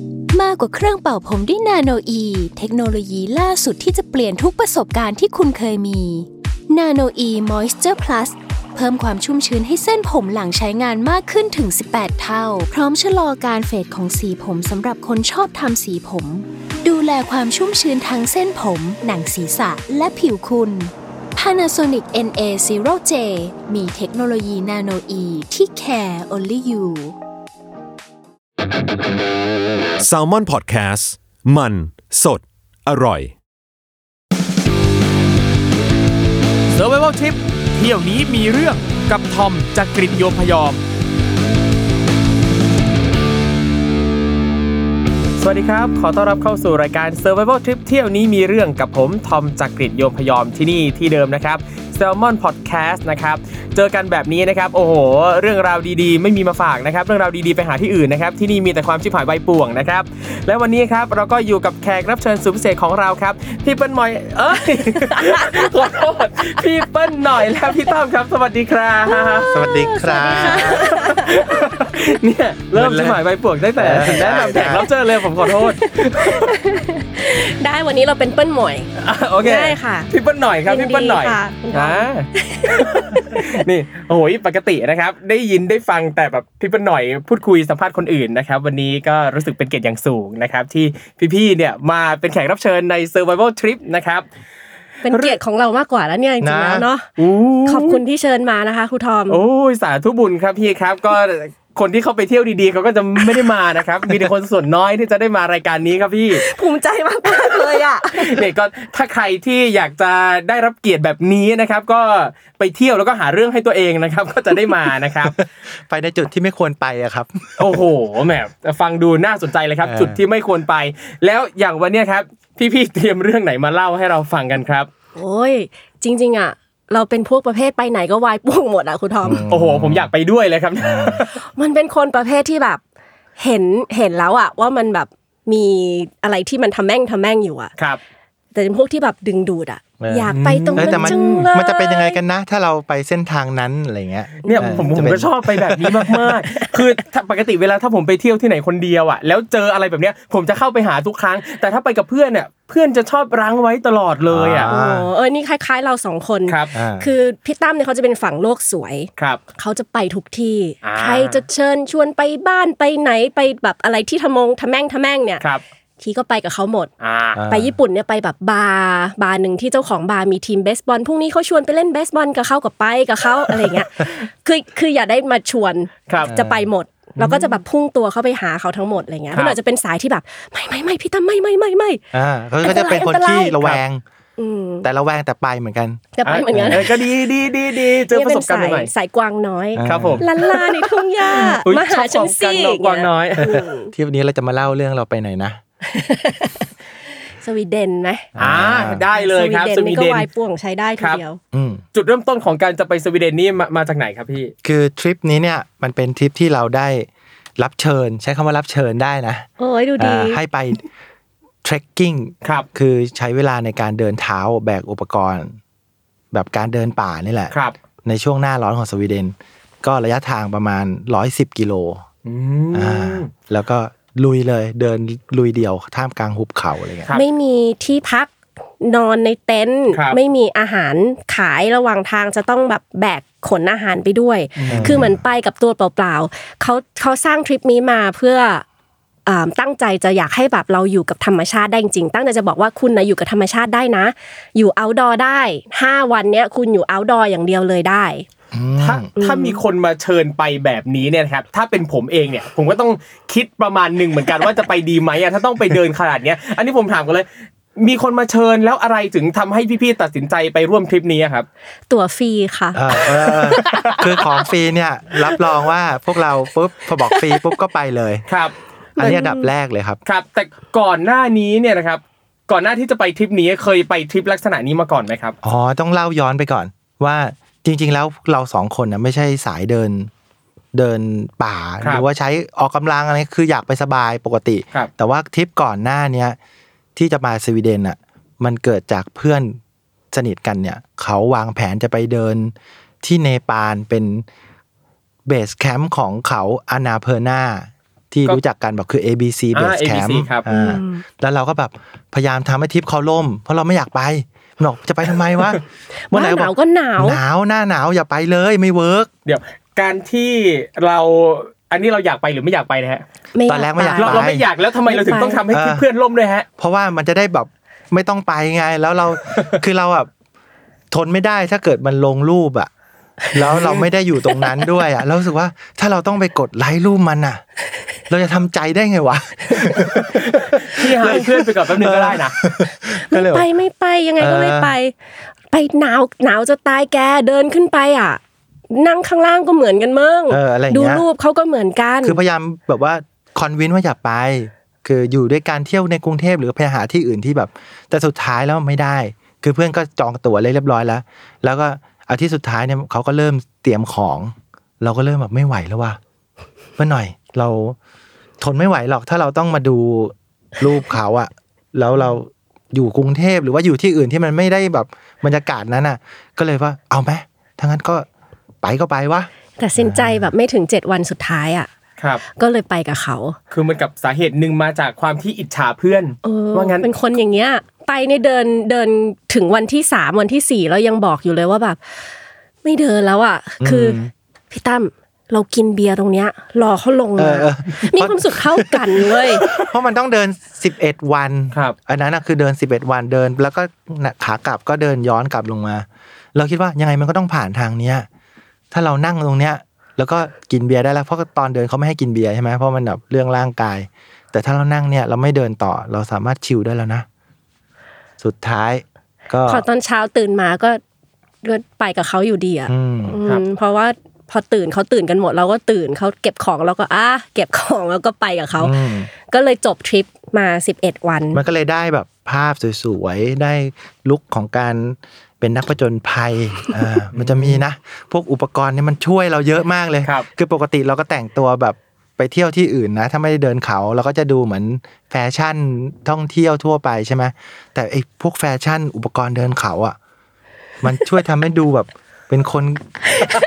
มากกว่าเครื่องเป่าผมด้วยนาโนอีเทคโนโลยีล่าสุดที่จะเปลี่ยนทุกประสบการณ์ที่คุณเคยมีนาโนอีมอยส์เจอร์พลัสเพิ่มความชุ่มชื้นให้เส้นผมหลังใช้งานมากขึ้นถึง 18 เท่า พร้อมชะลอการเฟดของสีผมสำหรับคนชอบทำสีผม ดูแลความชุ่มชื้นทั้งเส้นผม หนังศีรษะและผิวคุณ Panasonic NA0J มีเทคโนโลยีนาโนอีที่ care only you แซลมอนพอดแคสต์มันสดอร่อย s u r v i v a l Trip เที่ยวนี้มีเรื่องกับทอมจากกริฑโยมพยอม สวัสดีครับ ขอต้อนรับเข้าสู่รายการ Survival Trip เที่ยวนี้มีเรื่องกับผมทอมจากกริฑโยมพยอมที่นี่ที่เดิมนะครับ Salmon Podcast นะครับเจอกันแบบนี้นะครับ โอ้โห เรื่องราวดีๆ ไม่มีมาฝากนะครับ เรื่องราวดีๆไปหาที่อื่นนะครับ ที่นี่มีแต่ความชิบหายใบป่วงนะครับ และวันนี้ครับเราก็อยู่กับแขกรับเชิญสุดพิเศษของเราครับพี่เปิ้ลหมอยเอ้ย ขอโทษพี่เปิ้ลหน่อยและพี่ต้อมครับ สวัสดีครับ สวัสดีครับ เนี่ยเริ่มชิบหายใบป่วงตั้งแต่แนะนำแขกรับเชิญเลยผมขอโทษ ได้วันนี้เราเป็นเปิ้ลหมวย อ่ะโอเค ได้ค่ะ พี่เปิ้ลหน่อยครับ ยินดี พี่เปิ้ลหน่อย ค่ะคุณทอม อ่า นี่โอ้ยปกตินะครับ ได้ยินได้ฟังแต่แบบพี่เปิ้ลหน่อยพูดคุยสัมภาษณ์คนอื่นนะครับ วันนี้ก็รู้สึกเป็นเกียรติอย่างสูงนะครับ ที่พี่ๆเนี่ยมาเป็นแขกรับเชิญใน Survival Trip นะครับ เป็นเกียรติของเรามากกว่าแล้วเนี่ยจริงๆ นะ แล้วเนาะ อู้ ขอบคุณที่เชิญมานะคะครูทอม โอ้ยสาธุบุญครับพี่ครับ ก็คนที่เขาไปเที่ยวดีๆเขาก็จะไม่ได้มานะครับ มีแต่คนส่วนน้อยที่จะได้มารายการนี้ครับพี่ ภูมิใจมากๆเลยอ่ะ เนี่ยก็ถ้าใครที่อยากจะได้รับเกียรติแบบนี้นะครับ ก็ไปเที่ยวแล้วก็หาเรื่องให้ตัวเองนะครับ ก็จะได้มา นะครับ ไปในจุดที่ไม่ควรไปอะครับ โอ้โหแหมฟังดูน่าสนใจเลยครับ เออ จุดที่ไม่ควรไป แล้วอย่างวันเนี้ยครับ พี่ๆเตรียมเรื่องไหนมาเล่าให้เราฟังกันครับ โอ้ย จริง ๆ อ่ะ เราเป็นพวกประเภทไปไหนก็วายป่วงหมดอ่ะครูทอม โอ้โห ผมอยากไปด้วยเลยครับ มันเป็นคนประเภทที่แบบ เห็นเห็นแล้วอ่ะ ว่ามันแบบมีอะไรที่มันทำแม่งทำแม่งอยู่อ่ะ ครับ แต่เป็นพวกที่แบบดึงดูดอ่ะ เออ อ อ ยากไปตรง เออ นั้ แต่ น มัน จังเลย มันจะเป็นยังไงกันนะ ถ้าเราไปเส้นทางนั้นอะไรเงี้ย เนี่ย ออ ผมผ จะ ม เป็น ก็ชอบไปแบบนี้มากๆ คือถ้าปกติเวลาถ้าผมไปเที่ยวที่ไหนคนเดียวอ่ะแล้วเจออะไรแบบเนี้ยผมจะเข้าไปหาทุกครั้ง แต่ถ้าไปกับเพื่อนเนี่ยเพื่อนจะชอบรั้งไว้ตลอดเลยอ่ะ โอ้เออนี่คล้าย ๆ เราสองคน ครับ อ่า คือพี่ตั้มเนี่ยเขาจะเป็นฝั่งโลกสวย ครับ เขาจะไปทุกที่ อ่า ใครจะเชิญชวนไปบ้านไปไหนไปแบบอะไรที่ทะมงทะแม่งทะแม่งเนี่ย ครับ ทีก็ไปกับเขาหมด อ่า อ่า ไปญี่ปุ่นเนี่ยไปแบบบาร์บาร์หนึ่งที่เจ้าของบาร์มีทีมเบสบอลพรุ่งนี้เขาชวนไปเล่นเบสบอลกับเขากับไปกับ เขา อะไรเงี้ย คือคืออย่าได้มาชวน ครับ จะไปหมดเราก็จะแบบพุ่งตัวเข้าไปหาเขาทั้งหมดอะไรเงี้คยรับ พี่หน่อยจะเป็นสายที่แบบไม่ไม่ไม่พี่ตั้มไม่ไม่ไม่ไม่ อ่าเขาก็จะเป็นคน อันตราย ที่ระแวง อืม แต่ระแวงแต่ไปเหมือนกัน จะไปเหมือนกัน ก็ดีดีดีดีเจอประสบการณ์ใหม่ เนี่ยเป็นสายสายกวางน้อย ๆครับผม ลันลาในทุ่งหญ้า อุ๊ย มา ช หา อบ ฉักันสิ นเนอะกวางน้อย ที่วันนี้เราจะมาเล่าเรื่องเราไปไหนนะ สวีเดนไหม อ่าได้เลยครับส สวี วี เดเดนนี่ น ก็วายป่วงใช้ได้ที ครับ เดียว อืม จุดเริ่มต้นของการจะไปสวีเดนนี่มามาจากไหนครับพี่ คือทริปนี้เนี่ยมันเป็นทริปที่เราได้รับเชิญ ใช้คำว่ารับเชิญได้นะ โอ้ยดูดี อ่าให้ไป trekking ครับ คือใช้เวลาในการเดินเท้าแบกอุปกรณ์ แบบการเดินป่านี่แหละ ครับ ในช่วงหน้าร้อนของสวีเดน ก็ระยะทางประมาณ 110 กิโล อื อ่าม แล้วก็ลุยเลยเดินลุยเดี่ยวท่ามกลางหุบเขาอะไรเงี้ย ครับ ไม่มีที่พักนอนในเต็นท์ ครับ ไม่มีอาหารขายระหว่างทางจะต้องแบบแบกขนอาหารไปด้วย คือเหมือนไปกับตัวเปล่าๆเขาเขาสร้างทริปนี้มาเพื่ออ่าตั้งใจจะอยากให้แบบเราอยู่กับธรรมชาติได้จริงๆตั้งใจจะบอกว่าคุณนะอยู่กับธรรมชาติได้นะ อยู่ outdoor ได้ 5 วันเนี้ยคุณอยู่ outdoor อย่างเดียวเลยได้ ถ้าถ้ามีคนมาเชิญไปแบบนี้เนี่ยนะครับ ถ้าเป็นผมเองเนี่ย ผมก็ต้องคิดประมาณหนึ่งเหมือนกันว่าจะไปดีไหมอะถ้าต้องไปเดินขนาดเนี้ย อันนี้ผมถามกันเลย มีคนมาเชิญแล้วอะไรถึงทำให้พี่ๆตัดสินใจไปร่วมทริปนี้อะครับ ตั๋วฟรีค่ะ เออเออเออคือของฟรีเนี่ยรับรองว่าพวกเราปุ๊บพอบอกฟรีปุ๊บก็ไปเลย ครับ อันนี้อันดับแรกเลยครับ ครับแต่ก่อนหน้านี้เนี่ยนะครับ ก่อนหน้าที่จะไปทริปนี้เคยไปทริปลักษณะนี้มาก่อนไหมครับ อ๋อ ต้องเล่าย้อนไปก่อน ว่าจริง ๆ แล้วเราสองคนนะไม่ใช่สายเดินเดินป่า ครับ หรือว่าใช้ออกกำลังอะไรคืออยากไปสบายปกติ ครับ แต่ว่าทริปก่อนหน้าเนี้ยที่จะมาสวีเดนอ่ะมันเกิดจากเพื่อนสนิทกันเนี่ย เขาวางแผนจะไปเดินที่เนปาลเป็นเบสแคมป์ของเขาอานาเพอร์นา ที่ ก็ รู้จักกันแบบคือ A B C อ่า Base Camp ABC ครับ อ่า อืม แล้วเราก็แบบพยายามทำให้ทริปเขาล่ม เพราะเราไม่อยากไปหนอกจะไปทำไม วะเมื่อไหร่ ห บ นา อ ว ก ก็หนาว หนาวหน้าหนาวอย่าไปเลยไม่เวิร์ก เดี๋ยวการที่เราอันนี้เราอยากไปหรือไม่อยากไปนะฮะ ตอนแรกไม่อยาก เรา ป เราไม่อยากแล้วทำไมเราถึงต้องทำให้ เออ เพื่อนล่มด้วยฮะ เพราะว่ามันจะได้แบบไม่ต้องไปไง แล้วเรา คือเราแบบทนไม่ได้ถ้าเกิดมันลงรูปอะแล้วเราไม่ได้อยู่ตรงนั้นด้วยอะเรารู้สึกว่าถ้าเราต้องไปกดไลค์รูปมันอะเราจะทำใจได้ไงวะ พี่หายเพื่อนไปก่อนแป๊บนึงก็ได้นะ ก็เลยแบ ไป บ ไม่ไปยังไงก็ไม่ เออ ไป ไปหนาวหนาวจะตายแกเดินขึ้นไปอ่ะ นั่งข้างล่างก็เหมือนกันมั้ง เอออะไรอย่าง ดู เงี้ย รูปเขาก็เหมือนกัน คือพยายามแบบว่าคอนวินว่าอย่าไป คืออยู่ด้วยการเที่ยวในกรุงเทพหรือพยายามหาที่อื่นที่แบบ แต่สุดท้ายแล้วไม่ได้ คือเพื่อนก็จองตั๋วเลยเรียบร้อยแล้ว แล้วก็อาทิตย์สุดท้ายเนี่ยเขาก็เริ่มเตรียมของ เราก็เริ่มแบบไม่ไหวแล้วว่ะเมื่อหน่อย เราทนไม่ไหวหรอก ถ้าเราต้องมาดูรูปเขาอะแล้วเราอยู่กรุงเทพหรือว่าอยู่ที่อื่นที่มันไม่ได้แบบบรรยากาศนั้นอะก็เลยว่าเอาไหมถ้างั้นก็ไปก็ไปวะ แต่สินใจแบบไม่ถึงเจ็ดวันสุดท้ายอ่ะ ครับ ก็เลยไปกับเขา คือมันกับสาเหตุหนึ่งมาจากความที่อิจฉาเพื่อน เออ ว่างั้น เป็นคนอย่างเงี้ย ไปเนี่ยเดินเดินถึงวันที่สามวันที่สี่แล้วยังบอกอยู่เลยว่าแบบ ไม่เดินแล้วอ่ะ คืออพี่ตั้มเรากินเบียร์ตรงเนี้ย รอเขาลงมา เออเออ มีความสุขเข้ากันเว้ย เพราะมันต้องเดิน 11 วัน ครับ อันนั้นน่ะคือเดิน 11 วันเดิน แล้วก็น่ะขากลับก็เดินย้อนกลับลงมา เราคิดว่ายังไงมันก็ต้องผ่านทางเนี้ย ถ้าเรานั่งตรงเนี้ย แล้วก็กินเบียร์ได้แล้วเพราะตอนเดินเขาไม่ให้กินเบียร์ใช่ไหมเพราะมันแบบเรื่องร่างกาย แต่ถ้าเรานั่งเนี่ยเราไม่เดินต่อเราสามารถชิลได้แล้วนะ สุดท้ายก็ พอตอนเช้าตื่นมาก็ก็ไปกับเขาอยู่ดีอ่ะ อืม อืม ครับ เพราะว่าพอตื่นเขาตื่นกันหมด เราก็ตื่นเขาเก็บของเราก็อ่ะเก็บของแล้วก็ไปกับเขา อืม ก็เลยจบทริปมา 11 วัน มันก็เลยได้แบบภาพสวยๆ ได้ลุคของการเป็นนักผจญภัยเอ อมันจะมีนะ พวกอุปกรณ์เนี่ยมันช่วยเราเยอะมากเลย ครับ อปกติเราก็แต่งตัวแบบไปเที่ยวที่อื่นนะ ถ้าไม่ได้เดินเขาเราก็จะดูเหมือนแฟชั่นท่องเที่ยวทั่วไปใช่ไหมแต่ไอ้พวกแฟชั่นอุปกรณ์เดินเขาอ่ะ มันช่วยทำให้ดูแบบเป็นคน